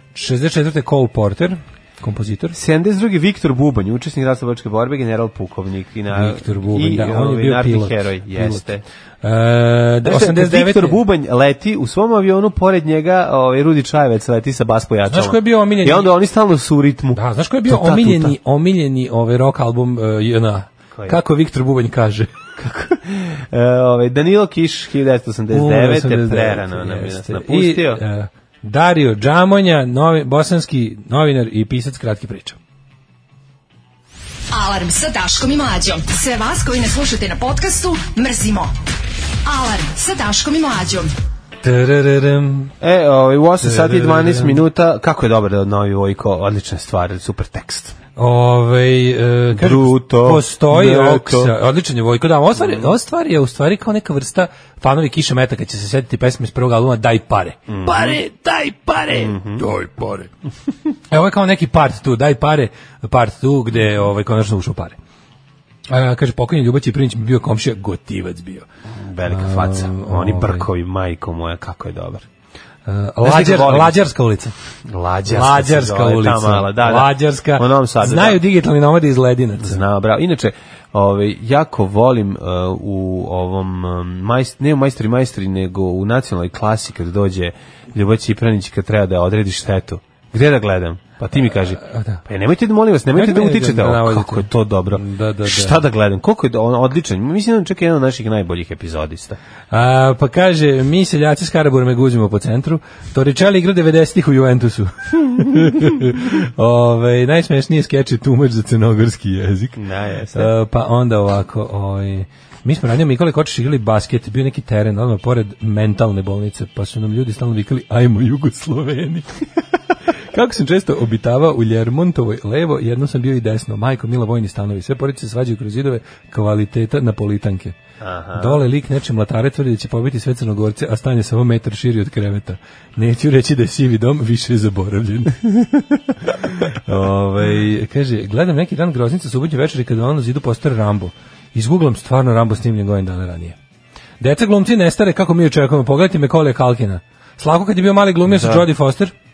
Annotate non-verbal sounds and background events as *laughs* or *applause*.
64. Cole Porter kompozitor 72. Viktor Bubanj, učesnik raslovačke borbe, general pukovnik i na Viktor Bubanj, i, da, on je ovaj, bio narodni pilot. heroj, pilot. jeste. E, Znaš šta, kad 89. Viktor Bubanj leti u svom avionu pored njega, ovaj Rudi Čajevec leti sa bas pojačalom. Znaš ko je bio omiljeni- I onda oni stalno su u ritmu. Da, znaš ko je bio Tuta, tuta. omiljeni, omiljeni ovaj rock album uh, JNA? Koji? Kako Viktor Bubanj kaže. E, ovaj Danilo Kiš 1989. prerano nam je nas Jeste. napustio. I, e, Dario Džamonja, novi, bosanski novinar i pisac kratkih priča. Alarm sa Daškom i Mlađom. Sve vas koji ne slušate na podcastu, mrzimo. Alarm sa Daškom i Mlađom. Tarararam. E, ovaj, u 8 sati i 12 minuta, kako je dobar da novi Vojko, odlična stvar, super tekst. Ovaj e, kaže, Bruto, postoji neto. oksa, odličan je Vojko, da, ova stvar, je- ova stvar je u stvari kao neka vrsta fanovi Kiša Meta kad će se setiti pesme iz prvog albuma Daj pare. Mhm. Pare, daj pare. Daj pare. *laughs* E, ovo je kao neki part tu, daj pare, part tu gde je ovaj, konačno ušao pare. A, kaže, pokojni Ljubac Prinić mi bio komšija, gotivac bio. Mhm. E, Velika faca. Oni ovaj. brkovi, majko moja, kako je dobar. E, Znaš da Lađar, ga volim? Lađarska ulica. Lađarska, se Lađarska zove, ta ulica. mala, da, da. Lađarska. U Novom Sadu, Znaju da. digitalni nomadi iz Ledinaca. Znao, bravo. Inače, ovaj, jako volim uh, u ovom, um, majst, ne u majstori majstori, nego u nacionalnoj klasi kad dođe Ljubav Cipranić kad treba da odredi štetu. Gde da gledam? Pa ti mi kaži. da. Pa nemojte da molim vas, nemojte Nemojte da me utičete. da O, navodite. kako je to dobro. Da, da, da. Šta da gledam? Koliko je da, on odličan. Mislim da je čak jedan od naših najboljih epizodista. A, pa kaže, mi seljaci s Karaburme guzimo po centru, Toričali igra 90-ih u Juventusu. *laughs* Ove, najsmešniji skeč je tumač za crnogorski jezik. Da, jeste. E, pa onda ovako, ovaj, mi smo ranije Mikole Kočiš igrali basket, bio neki teren, odmah pored mentalne bolnice, pa su nam ljudi stalno vikali, ajmo Jugosloveni. *laughs* Kako sam često obitavao u Ljermontovoj levo, jedno sam bio i desno. Majko, mila vojni stanovi, sve porodice se svađaju kroz zidove kvaliteta napolitanke. Aha. Dole lik neče mlatare tvrdi da će pobiti sve crnogorce, a stanje samo metar širi od kreveta. Neću reći da je sivi dom više je zaboravljen. *laughs* Ove, Ovaj, kaže, gledam neki dan groznica subotnje večeri kada ono na zidu postara Rambo. Izgooglam stvarno Rambo snimljen godin dana ranije. Deca glumci nestare kako mi očekujemo. Pogledajte me kole Kalkina. Slako kad je bio mali glumio sa Jodie Foster.